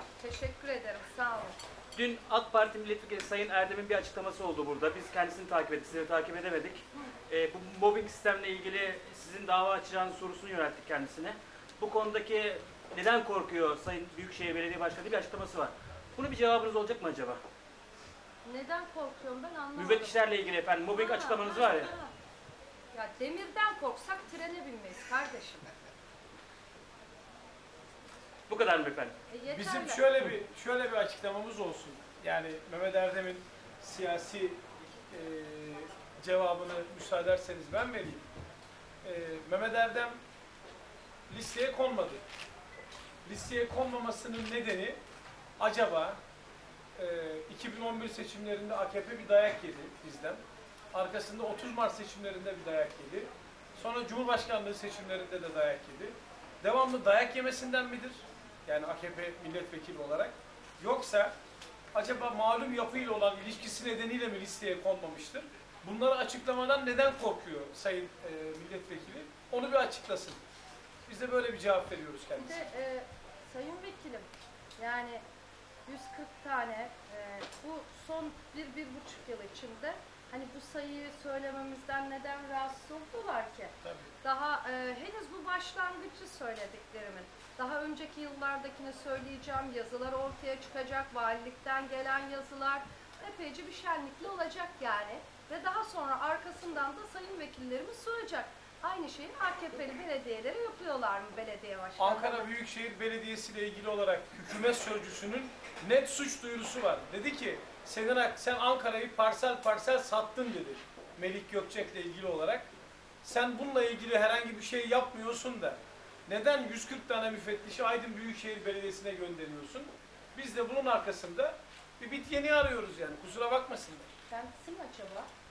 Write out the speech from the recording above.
Teşekkür ederim. Sağ olun. Dün AK Parti Milletvekili Sayın Erdem'in bir açıklaması oldu burada. Biz kendisini takip ettik, sizleri takip edemedik. Ee, bu mobbing sistemle ilgili sizin dava açacağınız sorusunu yönelttik kendisine. Bu konudaki neden korkuyor Sayın Büyükşehir Belediye Başkanı bir açıklaması var. Bunun bir cevabınız olacak mı acaba? Neden korkuyorum ben anlamadım. Müfettişlerle ilgili efendim mobbing Ha, açıklamanız ha, var ya. ha. Ya demirden korksak trene binmeyiz kardeşim. Bu kadar mı efendim? E. Bizim şöyle bir şöyle bir açıklamamız olsun. Yani Mehmet Erdem'in siyasi e, cevabını müsaade ederseniz ben vereyim. E, Mehmet Erdem listeye konmadı. Listeye konmamasının nedeni acaba e, 2011 seçimlerinde AKP bir dayak yedi bizden. Arkasında 30 Mart seçimlerinde bir dayak yedi. Sonra Cumhurbaşkanlığı seçimlerinde de dayak yedi. Devamlı dayak yemesinden midir? Yani AKP milletvekili olarak. Yoksa acaba malum yapıyla olan ilişkisi nedeniyle mi listeye konmamıştır? Bunları açıklamadan neden korkuyor Sayın e, Milletvekili? Onu bir açıklasın. Biz de böyle bir cevap veriyoruz Bir kendisine. de e, sayın vekilim yani 140 tane e, bu son bir, bir buçuk yıl içinde hani bu sayıyı söylememizden neden rahatsız oldular ki? Tabii. Daha e, henüz bu başlangıcı söylediklerimin. Daha önceki yıllardakini söyleyeceğim. Yazılar ortaya çıkacak. Valilikten gelen yazılar. Epeyce bir şenlikli olacak yani. Ve daha sonra arkasından da sayın vekillerimiz soracak. Aynı şeyi AKP'li belediyelere yapıyorlar mı belediye başkanları? Ankara Büyükşehir Belediyesi ile ilgili olarak hükümet sözcüsünün net suç duyurusu var. Dedi ki senin hak- sen Ankara'yı parsel parsel sattın dedi. Melik Gökçek'le ilgili olarak. Sen bununla ilgili herhangi bir şey yapmıyorsun da neden 140 tane müfettişi Aydın Büyükşehir Belediyesi'ne gönderiyorsun? Biz de bunun arkasında bir bit yeni arıyoruz yani. Kusura bakmasınlar. Kendisi mi acaba?